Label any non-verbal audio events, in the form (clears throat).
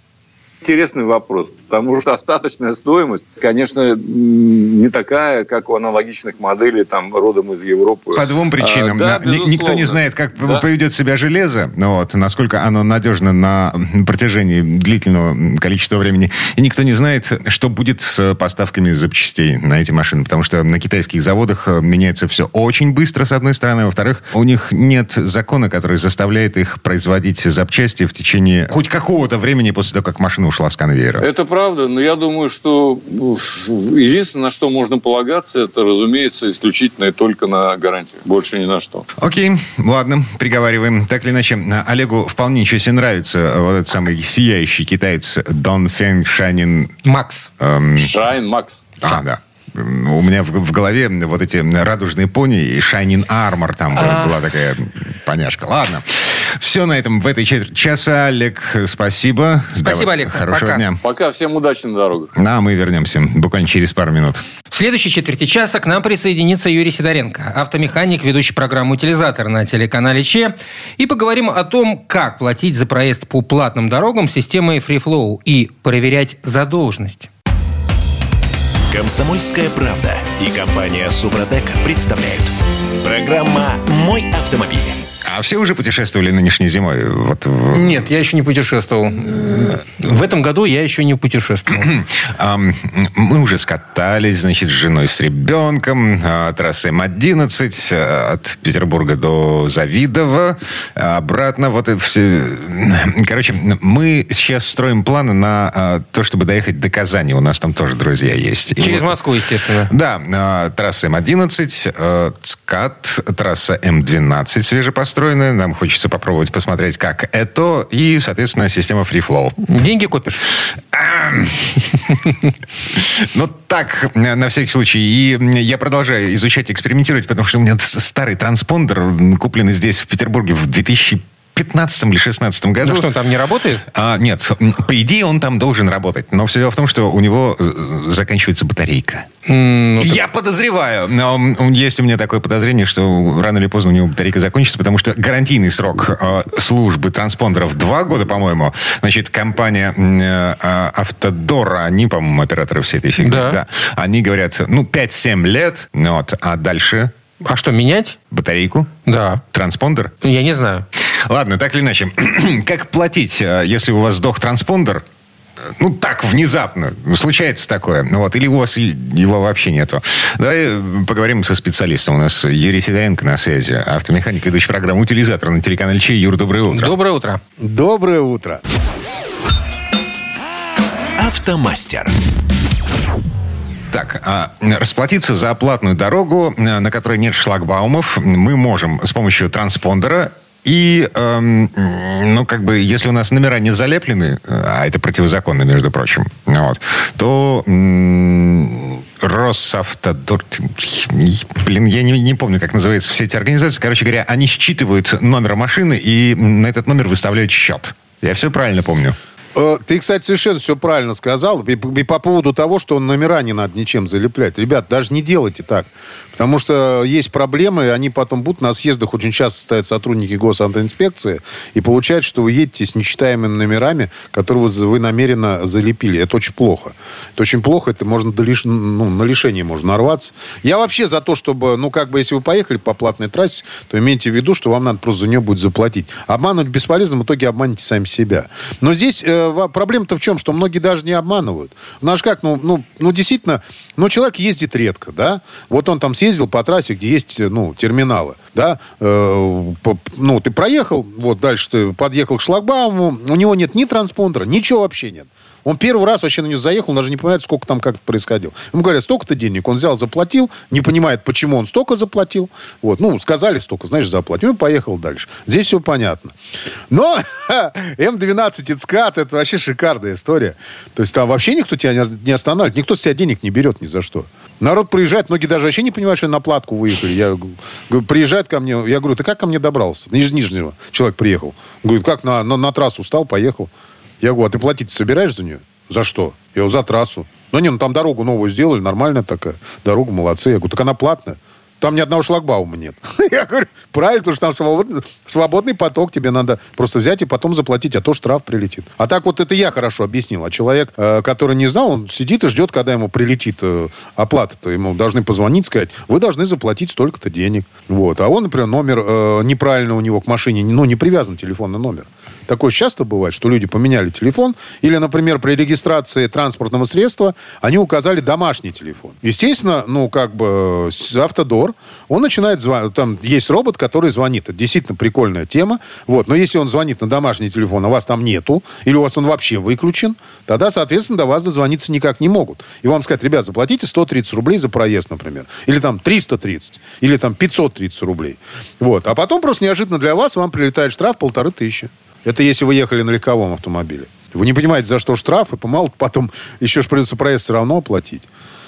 интересный вопрос, потому что остаточная стоимость, конечно, не такая, как у аналогичных моделей там родом из Европы. По двум причинам. А, да, Никто не знает, как да? поведет себя железо, вот, насколько оно надежно на протяжении длительного количества времени. И никто не знает, что будет с поставками запчастей на эти машины, потому что на китайских заводах э, меняется все очень быстро, с одной стороны. Во-вторых, у них нет закона, который заставляет их производить запчасти в течение хоть какого-то времени после того, как машина ушла с конвейера. Это правда, но я думаю, что единственное, на что можно полагаться, это, разумеется, исключительно и только на гарантию. Больше ни на что. Окей, ладно, приговариваем. Так или иначе, Олегу вполне ничего себе нравится вот этот самый сияющий китаец Дон Фeng Шанин... Макс. Эм... Шайн Макс. А, да у меня в, в голове вот эти радужные пони и Shining Armor там а... была такая поняшка. Ладно. Все на этом в этой четверти часа. Олег, спасибо. Спасибо, Давай, Олег. Хорошего Пока. дня. Пока. Всем удачи на дорогах. А мы вернемся буквально через пару минут. В следующей четверти часа к нам присоединится Юрий Сидоренко, автомеханик, ведущий программу «Утилизатор» на телеканале ЧЕ. И поговорим о том, как платить за проезд по платным дорогам системой FreeFlow и проверять задолженность. Комсомольская правда и компания «Супротек» представляют. Программа «Мой автомобиль». А все уже путешествовали нынешней зимой? Вот... Нет, я еще не путешествовал. В этом году я еще не путешествовал. Мы уже скатались, значит, с женой, с ребенком. А, трасса М-11 а, от Петербурга до Завидова. Обратно. Вот. Короче, мы сейчас строим планы на а, то, чтобы доехать до Казани. У нас там тоже друзья есть. Через вот... Москву, естественно. Да. Трасса М-11, ЦКАТ, трасса М-12 свежепостроенная устроены. Нам хочется попробовать посмотреть, как это. И, соответственно, система Free Flow. Деньги копишь? Ну, так, на всякий случай. И я продолжаю изучать, экспериментировать, потому что у меня старый транспондер, купленный здесь, в Петербурге, в 2000 15 или 16 году. Ну что, он там не работает? А, нет, по идее он там должен работать. Но все дело в том, что у него э, заканчивается батарейка. Mm, ну, Я так... подозреваю, но есть у меня такое подозрение, что рано или поздно у него батарейка закончится, потому что гарантийный срок э, службы транспондеров два года, по-моему. Значит, компания э, Автодора, они, по-моему, операторы всей этой фигни, да. да. Они говорят, ну, 5-7 лет, вот, а дальше... А что, менять? Батарейку? Да. Транспондер? Я не знаю. Ладно, так или иначе. (clears throat) как платить, э, если у вас сдох транспондер? ну, так, внезапно. Случается такое. Ну, вот. Или у вас его вообще нету. Давай э, поговорим со специалистом. У нас Юрий Сидоренко на связи. Автомеханик, ведущий программу «Утилизатор» на телеканале Чей. Юр, доброе утро. Доброе утро. Доброе утро. Автомастер. Так, а расплатиться за оплатную дорогу, э, на которой нет шлагбаумов, мы можем с помощью транспондера и, эм, ну, как бы, если у нас номера не залеплены, а это противозаконно, между прочим, вот, то эм, Росавтодор... Блин, я не, не помню, как называются все эти организации. Короче говоря, они считывают номер машины и на этот номер выставляют счет. Я все правильно помню. Э, ты, кстати, совершенно все правильно сказал. И, и по поводу того, что номера не надо ничем залеплять. Ребят, даже не делайте так. Потому что есть проблемы, и они потом будут на съездах. Очень часто стоят сотрудники госавтоинспекции, и получается, что вы едете с нечитаемыми номерами, которые вы, намеренно залепили. Это очень плохо. Это очень плохо, это можно до лиш... ну, на лишение можно нарваться. Я вообще за то, чтобы, ну, как бы, если вы поехали по платной трассе, то имейте в виду, что вам надо просто за нее будет заплатить. Обманывать бесполезно, в итоге обманете сами себя. Но здесь э, проблема-то в чем? Что многие даже не обманывают. У нас как, ну, ну, ну, действительно, ну, человек ездит редко, да? Вот он там съездил по трассе, где есть, ну, терминалы, да? Э, по, ну, ты проехал, вот дальше ты подъехал к шлагбауму, у него нет ни транспондера, ничего вообще нет. Он первый раз вообще на нее заехал, даже не понимает, сколько там как-то происходило. Ему говорят, столько-то денег. Он взял, заплатил, не понимает, почему он столько заплатил. Вот. Ну, сказали столько, знаешь, заплатил. И поехал дальше. Здесь все понятно. Но (laughs) М12 Ицкат, это вообще шикарная история. То есть там вообще никто тебя не останавливает, никто с тебя денег не берет ни за что. Народ приезжает, многие даже вообще не понимают, что на платку выехали. Я, приезжает ко мне, я говорю, ты как ко мне добрался? Из Нижнего человек приехал. Говорит, как на, на, на трассу стал, поехал. Я говорю, а ты платить собираешь за нее? За что? Я говорю, за трассу. Ну, не, ну там дорогу новую сделали, нормальная такая. Дорога, молодцы. Я говорю, так она платная. Там ни одного шлагбаума нет. (laughs) Я говорю, правильно, потому что там свободный, свободный поток, тебе надо просто взять и потом заплатить, а то штраф прилетит. А так вот это я хорошо объяснил. А человек, э, который не знал, он сидит и ждет, когда ему прилетит э, оплата-то. Ему должны позвонить, сказать, вы должны заплатить столько-то денег. Вот. А он, например, номер э, неправильно у него к машине, ну, не привязан телефонный номер. Такое часто бывает, что люди поменяли телефон. Или, например, при регистрации транспортного средства они указали домашний телефон. Естественно, ну, как бы автодор, он начинает звонить. Там есть робот, который звонит. Это действительно прикольная тема. Вот. Но если он звонит на домашний телефон, а вас там нету, или у вас он вообще выключен, тогда, соответственно, до вас дозвониться никак не могут. И вам сказать, ребят, заплатите 130 рублей за проезд, например. Или там 330. Или там 530 рублей. Вот. А потом просто неожиданно для вас вам прилетает штраф полторы тысячи. Это если вы ехали на легковом автомобиле. Вы не понимаете, за что штраф, и помал, потом еще ж придется проезд все равно оплатить.